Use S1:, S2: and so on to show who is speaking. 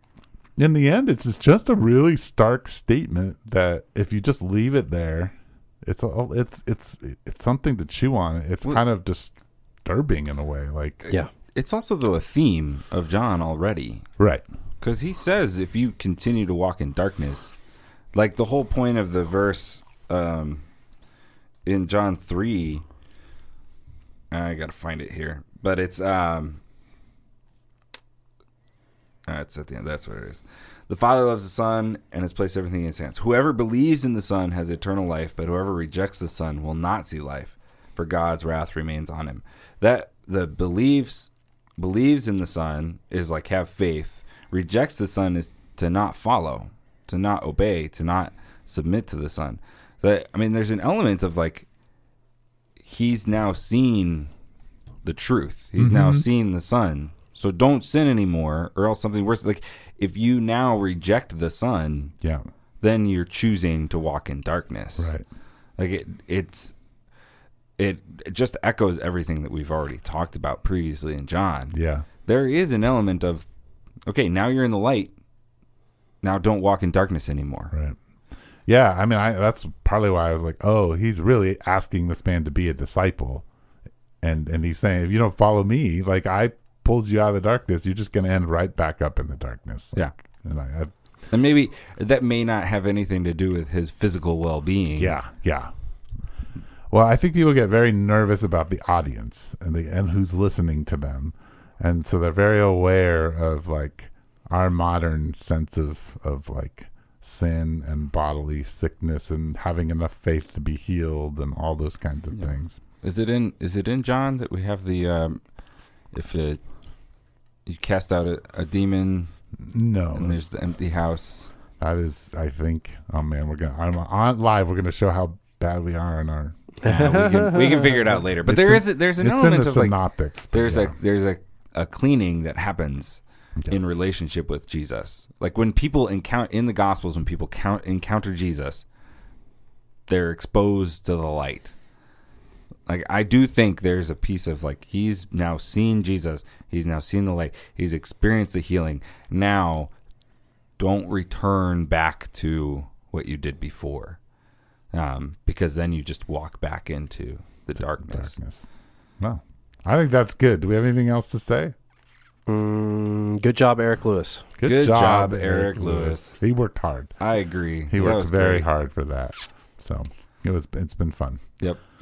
S1: in the end it's it's just a really stark statement that if you just leave it there it's all it's it's it's something to chew on it's
S2: Well-
S1: kind of disturbing in a way like
S3: Yeah.
S2: It's also though a theme of John already.
S1: right
S2: Because he says, if you continue to walk in darkness, like the whole point of the verse um, in John 3, I got to find it here, but it's, um, uh, it's at the end. That's what it is. The Father loves the Son and has placed everything in his hands. Whoever believes in the Son has eternal life, but whoever rejects the Son will not see life, for God's wrath remains on him. That the believes believes in the Son is like have faith. Rejects the Son is to not follow, to not obey, to not submit to the Son. That I mean, there's an element of like he's now seen the truth. He's now
S1: Mm-hmm.
S2: seen the Son. So don't sin anymore, or else something worse. Like if you now reject the Son,
S1: yeah
S2: then you're choosing to walk in darkness.
S1: right
S2: Like it, it's it, it just echoes everything that we've already talked about previously in John
S1: yeah
S2: there is an element of okay now you're in the light now don't walk in darkness anymore
S1: right yeah i mean i that's partly why i was like oh he's really asking this man to be a disciple and and he's saying if you don't follow me like i pulled you out of the darkness you're just going to end right back up in the darkness
S2: Yeah.
S1: and I, I
S2: and maybe that may not have anything to do with his physical well-being
S1: Yeah, yeah. Well, I think people get very nervous about the audience and the and who's listening to them, and so they're very aware of like our modern sense of of like sin and bodily sickness and having enough faith to be healed and all those kinds of things.
S2: is it in is it in john that we have the um if it, you cast out a, a demon
S1: No,
S2: and there's the empty house
S1: that is I think. Oh man, we're gonna I'm on live. We're gonna show how bad we are in our
S2: Uh, we can we can figure it out later. But there
S1: It's
S2: is a, there's an
S1: it's in
S2: element
S1: the
S2: of like
S1: synoptics. but
S2: there's
S1: yeah.
S2: a there's a, a cleaning that happens
S1: Okay.
S2: in relationship with Jesus. Like when people encounter in the Gospels, when people count encounter Jesus, they're exposed to the light. Like I do think there's a piece of like he's now seen Jesus, he's now seen the light, he's experienced the healing. Now, don't return back to what you did before, um, because then you just walk back into the darkness.
S1: darkness. No, I think that's good. Do we have anything else to say?
S3: Mm, good job, Eric Lewis.
S1: Good,
S2: Good job, Eric Lewis.
S1: He worked hard.
S2: I agree.
S1: He
S2: That
S1: worked
S2: was
S1: very
S2: great.
S1: hard for that. So it was. It's been fun.
S2: Yep.